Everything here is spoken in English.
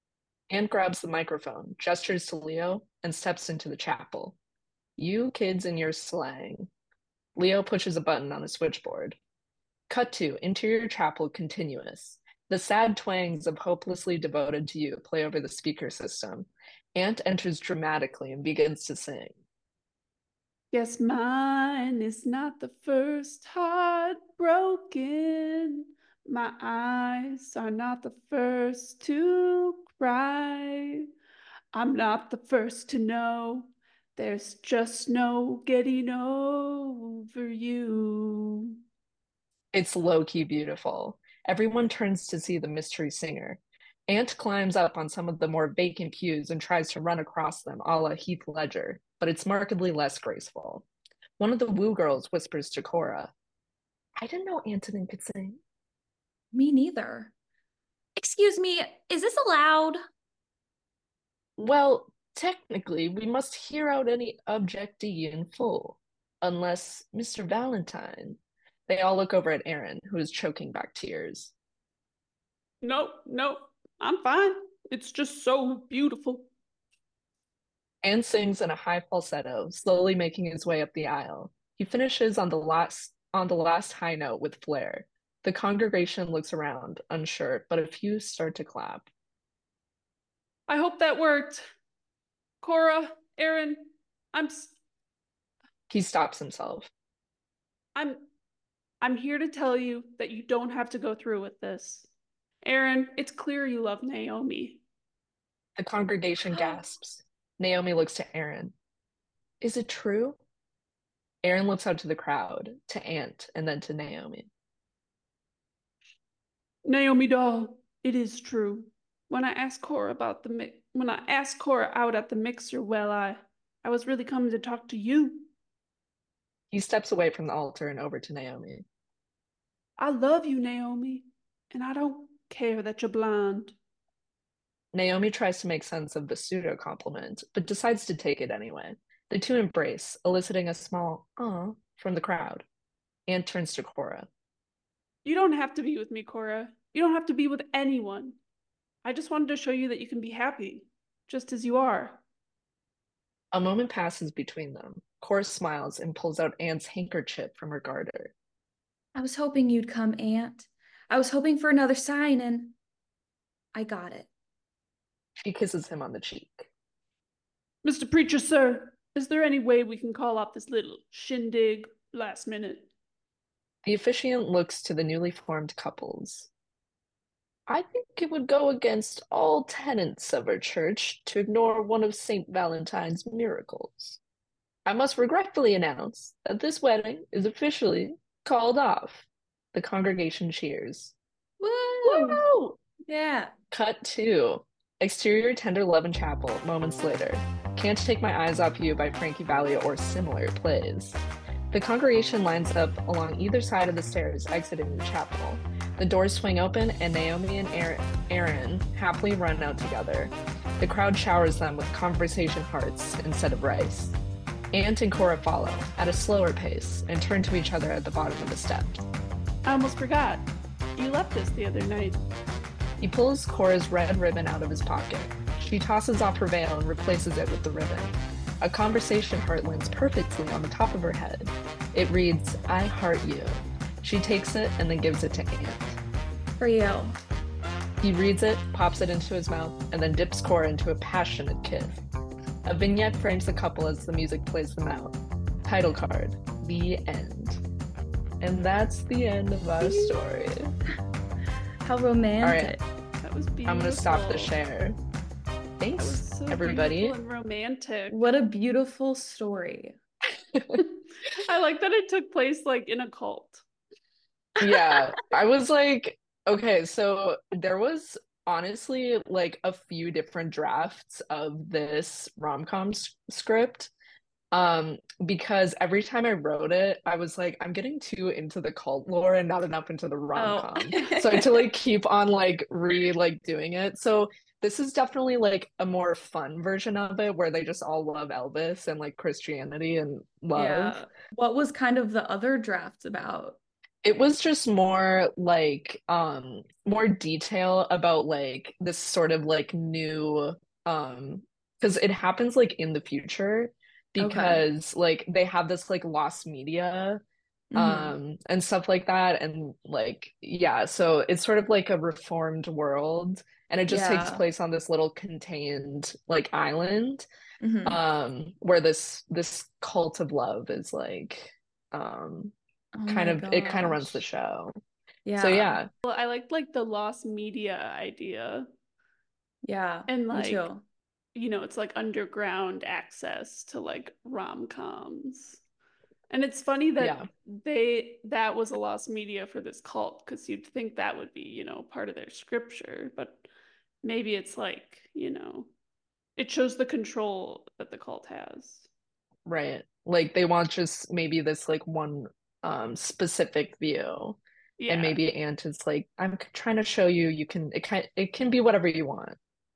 Ant grabs the microphone, gestures to Leo, and steps into the chapel. You kids and your slang. Leo pushes a button on a switchboard. Cut to interior chapel continuous. The sad twangs of Hopelessly Devoted to You play over the speaker system. Ant enters dramatically and begins to sing. Guess mine is not the first heart broken. My eyes are not the first to cry. I'm not the first to know. There's just no getting over you. It's low key beautiful. Everyone turns to see the mystery singer. Ant climbs up on some of the more vacant pews and tries to run across them a la Heath Ledger, but it's markedly less graceful. One of the Woo girls whispers to Cora, I didn't know Antonin could sing. Me neither. Excuse me, is this allowed? Well, technically, we must hear out any objectee in full, unless Mr. Valentine. They all look over at Aaron, who is choking back tears. Nope, nope, I'm fine. It's just so beautiful. Ant sings in a high falsetto, slowly making his way up the aisle. He finishes on the last on the last high note with flair. The congregation looks around, unsure, but a few start to clap. I hope that worked. Cora, Aaron, I'm. S- he stops himself. I'm. I'm here to tell you that you don't have to go through with this. Aaron, it's clear you love Naomi. The congregation gasps. Naomi looks to Aaron. Is it true? Aaron looks out to the crowd, to Ant, and then to Naomi. Naomi doll, it is true. When I asked Cora about the mi- when I asked Cora out at the mixer, well, I I was really coming to talk to you. He steps away from the altar and over to Naomi. I love you, Naomi, and I don't care that you're blind. Naomi tries to make sense of the pseudo compliment, but decides to take it anyway. The two embrace, eliciting a small "uh" from the crowd. Ant turns to Cora. You don't have to be with me, Cora. You don't have to be with anyone. I just wanted to show you that you can be happy, just as you are. A moment passes between them. Cora smiles and pulls out Ant's handkerchief from her garter. I was hoping you'd come, Ant. I was hoping for another sign, and I got it. She kisses him on the cheek. Mr. Preacher, sir, is there any way we can call off this little shindig last minute? The officiant looks to the newly formed couples. I think it would go against all tenets of our church to ignore one of St. Valentine's miracles. I must regretfully announce that this wedding is officially called off. The congregation cheers. Woo! Woo! Yeah. Cut to. Exterior Tender Love and Chapel, moments later. Can't Take My Eyes Off You by Frankie Valli or similar plays. The congregation lines up along either side of the stairs exiting the chapel. The doors swing open, and Naomi and Aaron happily run out together. The crowd showers them with conversation hearts instead of rice. Ant and Cora follow at a slower pace and turn to each other at the bottom of the steps. I almost forgot. You left us the other night. He pulls Cora's red ribbon out of his pocket. She tosses off her veil and replaces it with the ribbon. A conversation heart lands perfectly on the top of her head. It reads, I heart you. She takes it and then gives it to Ant. For you. He reads it, pops it into his mouth, and then dips Cora into a passionate kiss. A vignette frames the couple as the music plays them out. Title card, The End. And that's the end of our story. How romantic. That was beautiful. I'm gonna stop the share. Thanks, so everybody. And romantic. What a beautiful story. I like that it took place like in a cult. yeah, I was like, okay, so there was honestly like a few different drafts of this rom-com s- script um because every time i wrote it i was like i'm getting too into the cult lore and not enough into the rom-com Oh. so i had to like keep on like re like doing it so this is definitely like a more fun version of it where they just all love elvis and like christianity and love Yeah. What was kind of the other drafts about? It was just more like um more detail about like this sort of like new um because it happens like in the future because like they have this like lost media Mhm. um and stuff like that and like yeah so it's sort of like a reformed world and it just takes place on this little contained like island Mhm. um where this this cult of love is like um Oh kind my of it kind of runs the show. Yeah. So yeah, Well, I liked like the lost media idea. Yeah. And Me like too. you know, it's like underground access to like rom-coms. And it's funny that Yeah. they that was a lost media for this cult because you'd think that would be, you know, part of their scripture, but maybe it's like, you know, it shows the control that the cult has. right. Like they want just maybe this like one um specific view. Yeah. And maybe Ant is like, I'm trying to show you you can it can it can be whatever you want.